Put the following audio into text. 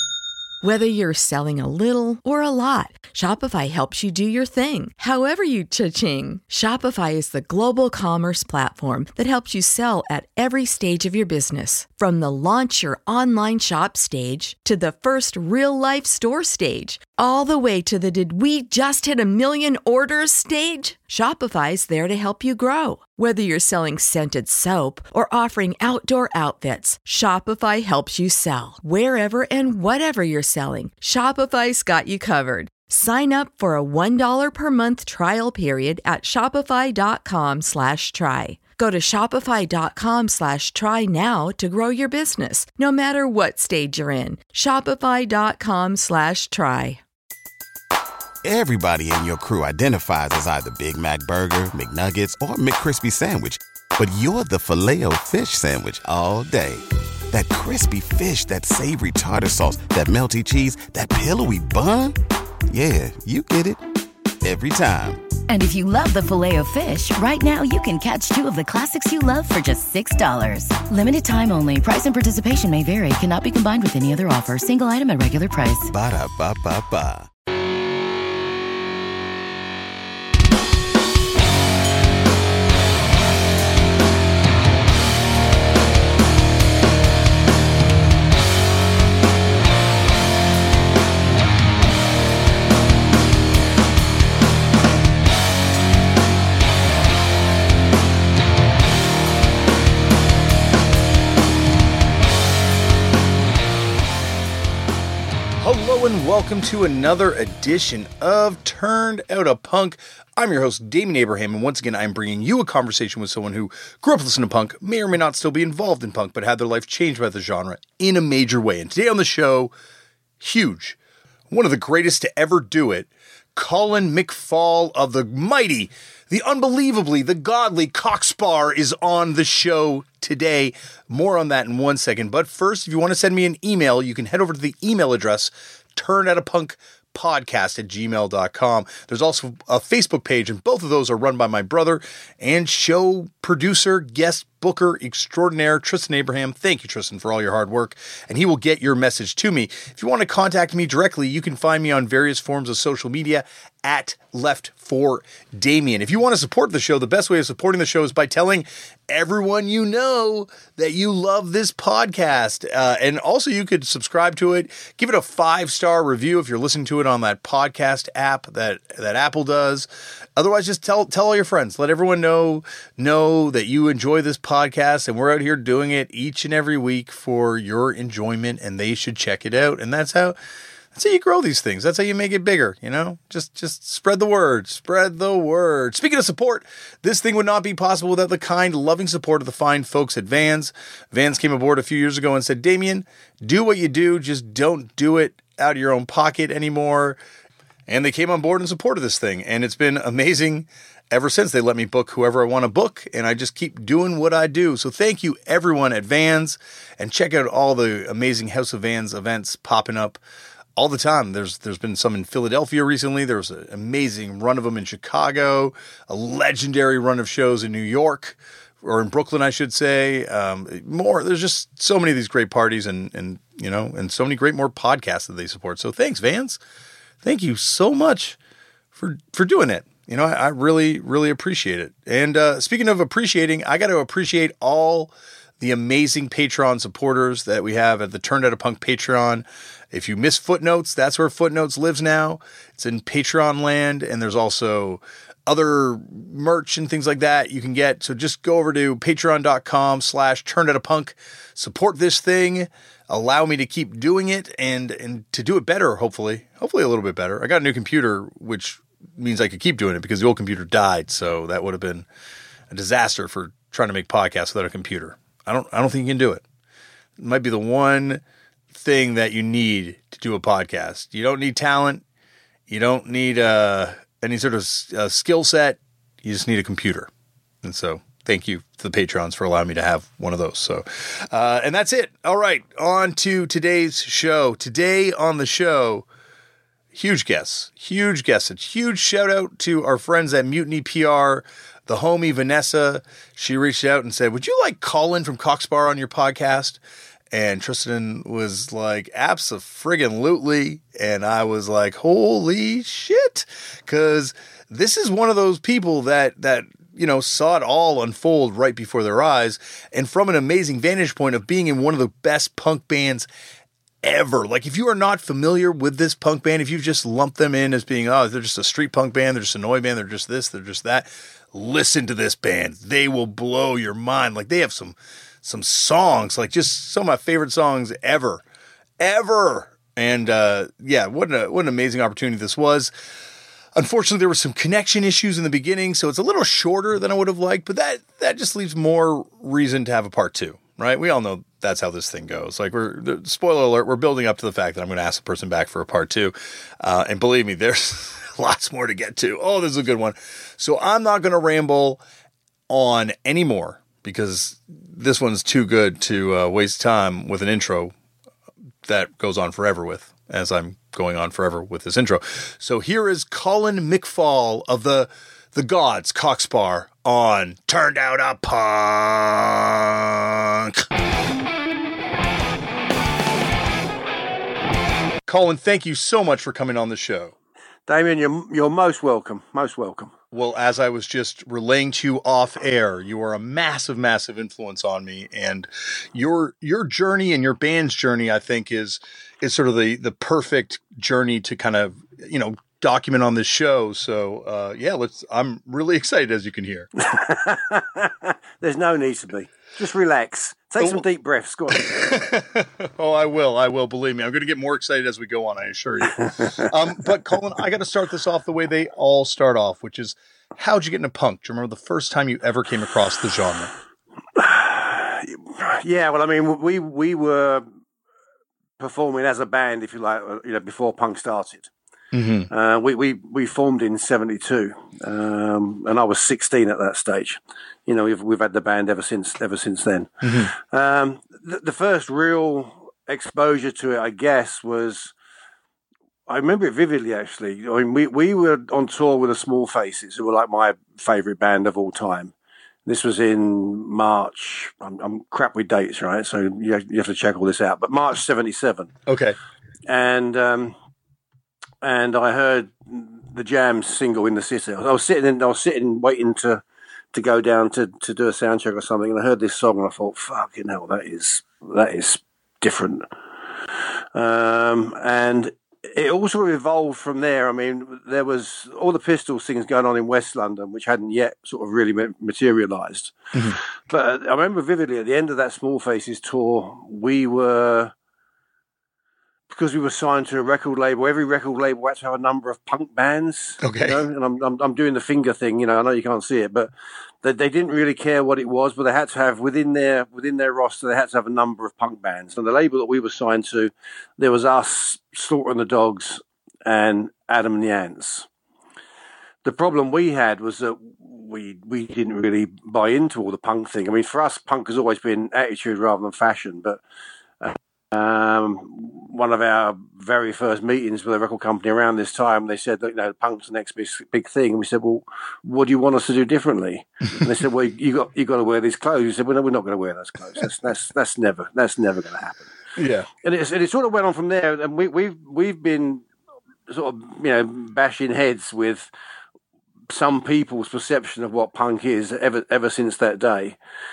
Whether you're selling a little or a lot, Shopify helps you do your thing, however you cha-ching. Shopify is the global commerce platform that helps you sell at every stage of your business. From the launch your online shop stage to the first real life store stage, all the way to the did we just hit a million orders stage. Shopify's there to help you grow. Whether you're selling scented soap or offering outdoor outfits, Shopify helps you sell. Wherever and whatever you're selling, Shopify's got you covered. Sign up for a $1 per month trial period at shopify.com slash try. Go to shopify.com slash try now to grow your business, no matter what stage you're in. Shopify.com slash try. Everybody in your crew identifies as either Big Mac Burger, McNuggets, or McCrispy Sandwich. But you're the filet fish Sandwich all day. That crispy fish, that savory tartar sauce, that melty cheese, that pillowy bun. Yeah, you get it. Every time. And if you love the filet of fish, right now you can catch two of the classics you love for just $6. Limited time only. Price and participation may vary. Cannot be combined with any other offer. Single item at regular price. Ba da ba ba ba. Welcome to another edition of Turned Out a Punk. I'm your host, Damian Abraham, and once again, I'm bringing you a conversation with someone who grew up listening to punk, may or may not still be involved in punk, but had their life changed by the genre in a major way. And today on the show, huge, one of the greatest to ever do it, Colin McFaull of the mighty, the unbelievably, the godly Cock Sparrer is on the show today. More on that in one second. But first, if you want to send me an email, you can head over to the email address, turn out a punk podcast at gmail.com. There's also a Facebook page, and both of those are run by my brother and show producer, guest booker extraordinaire, Tristan Abraham. Thank you, Tristan, for all your hard work, and he will get your message to me. If you want to contact me directly, you can find me on various forms of social media at Left for Damian. If you want to support the show, the best way of supporting the show is by telling everyone you know that you love this podcast. Uh, and also, you could subscribe to it, give it a five star review if you're listening to it on that podcast app that that Apple does. Otherwise, just tell tell all your friends. Let everyone know know that you enjoy this podcast, and we're out here doing it each and every week for your enjoyment, and they should check it out. And that's how that's how you grow these things. That's how you make it bigger, you know? Just just spread the word. Spread the word. Speaking of support, this thing would not be possible without the kind, loving support of the fine folks at Vans. Vans came aboard a few years ago and said, Damian, do what you do, just don't do it out of your own pocket anymore. And they came on board in support of this thing. And it's been amazing ever since. They let me book whoever I want to book, and I just keep doing what I do. So thank you, everyone at Vans, and check out all the amazing House of Vans events popping up all the time. There's there's been some in Philadelphia recently. There was an amazing run of them in Chicago, a legendary run of shows in New York or in Brooklyn, I should say. Um, more. There's just so many of these great parties and and you know and so many great more podcasts that they support. So thanks, Vans. Thank you so much for for doing it. You know, I, I really really appreciate it. And uh, speaking of appreciating, I got to appreciate all the amazing Patreon supporters that we have at the Turned Out a Punk Patreon. If you miss Footnotes, that's where Footnotes lives now. It's in Patreon land, and there's also other merch and things like that you can get. So just go over to patreon.com slash turned out a punk, support this thing, allow me to keep doing it and and to do it better, hopefully. Hopefully a little bit better. I got a new computer, which means I could keep doing it because the old computer died. So that would have been a disaster for trying to make podcasts without a computer. I don't I don't think you can do it. It might be the one thing that you need to do a podcast. You don't need talent. You don't need uh, any sort of uh, skill set. You just need a computer. And so, thank you to the patrons for allowing me to have one of those. So, uh, and that's it. All right, on to today's show. Today on the show, huge guests, huge guests. A huge shout out to our friends at Mutiny PR. The homie Vanessa, she reached out and said, "Would you like Colin from Cock Sparrer on your podcast?" And Tristan was like, "Abso-friggin-lutely," and I was like, "Holy shit!" Because this is one of those people that that you know saw it all unfold right before their eyes, and from an amazing vantage point of being in one of the best punk bands ever. Like, if you are not familiar with this punk band, if you've just lumped them in as being, oh, they're just a street punk band, they're just a noise band, they're just this, they're just that, listen to this band. They will blow your mind. Like, they have some some songs, like just some of my favorite songs ever, ever. And uh, yeah, what what an amazing opportunity this was. Unfortunately, there were some connection issues in the beginning, so it's a little shorter than I would have liked, but that that just leaves more reason to have a part two, right? We all know that's how this thing goes. Like we're spoiler alert, we're building up to the fact that I'm going to ask the person back for a part two, uh, and believe me, there's lots more to get to. Oh, this is a good one. So I'm not going to ramble on anymore because this one's too good to uh, waste time with an intro that goes on forever with, as I'm going on forever with this intro. So here is Colin McFaull of the the Gods Cock Sparrer on Turned Out a Punk. Colin, thank you so much for coming on the show. Damian, you're, you're most welcome. Most welcome. Well, as I was just relaying to you off air, you are a massive, massive influence on me, and your your journey and your band's journey, I think, is is sort of the the perfect journey to kind of you know document on this show. So uh, yeah, let's. I'm really excited, as you can hear. There's no need to be. Just relax. Take oh. some deep breaths. Go on. oh, I will. I will. Believe me, I'm going to get more excited as we go on. I assure you. um, but Colin, I got to start this off the way they all start off, which is how'd you get into punk? Do you remember the first time you ever came across the genre? yeah, well, I mean, we we were performing as a band, if you like, uh, you know, before punk started. Mm-hmm. Uh, we, we, we formed in 72, um, and I was 16 at that stage. You know, we've, we've had the band ever since, ever since then. Mm-hmm. Um, the, the, first real exposure to it, I guess, was, I remember it vividly actually. I mean, we, we were on tour with the Small Faces, who were like my favorite band of all time. This was in March. I'm, I'm crap with dates, right? So you have, you have, to check all this out. But March 77. Okay. And, um, and I heard the Jam single in the city. I was sitting, in, I was sitting, waiting to to go down to, to do a sound check or something, and I heard this song, and I thought, "Fucking hell, that is that is different." Um, and it also evolved from there. I mean, there was all the Pistols things going on in West London, which hadn't yet sort of really materialised. Mm-hmm. But I remember vividly at the end of that Small Faces tour, we were because we were signed to a record label, every record label had to have a number of punk bands. Okay. You know? And I'm, I'm, I'm doing the finger thing, you know, I know you can't see it, but they, they didn't really care what it was, but they had to have within their, within their roster, they had to have a number of punk bands. And the label that we were signed to, there was us, Slaughter and the Dogs, and Adam and the Ants. The problem we had was that we we didn't really buy into all the punk thing. I mean, for us, punk has always been attitude rather than fashion, but um, one of our very first meetings with a record company around this time, they said that you know punk's the next big, big thing, and we said, "Well, what do you want us to do differently?" and they said, "Well, you got you got to wear these clothes." We said, "Well, no, we're not going to wear those clothes. That's that's that's never that's never going to happen." Yeah, and, and it sort of went on from there, and we, we've we've been sort of you know bashing heads with some people's perception of what punk is ever ever since that day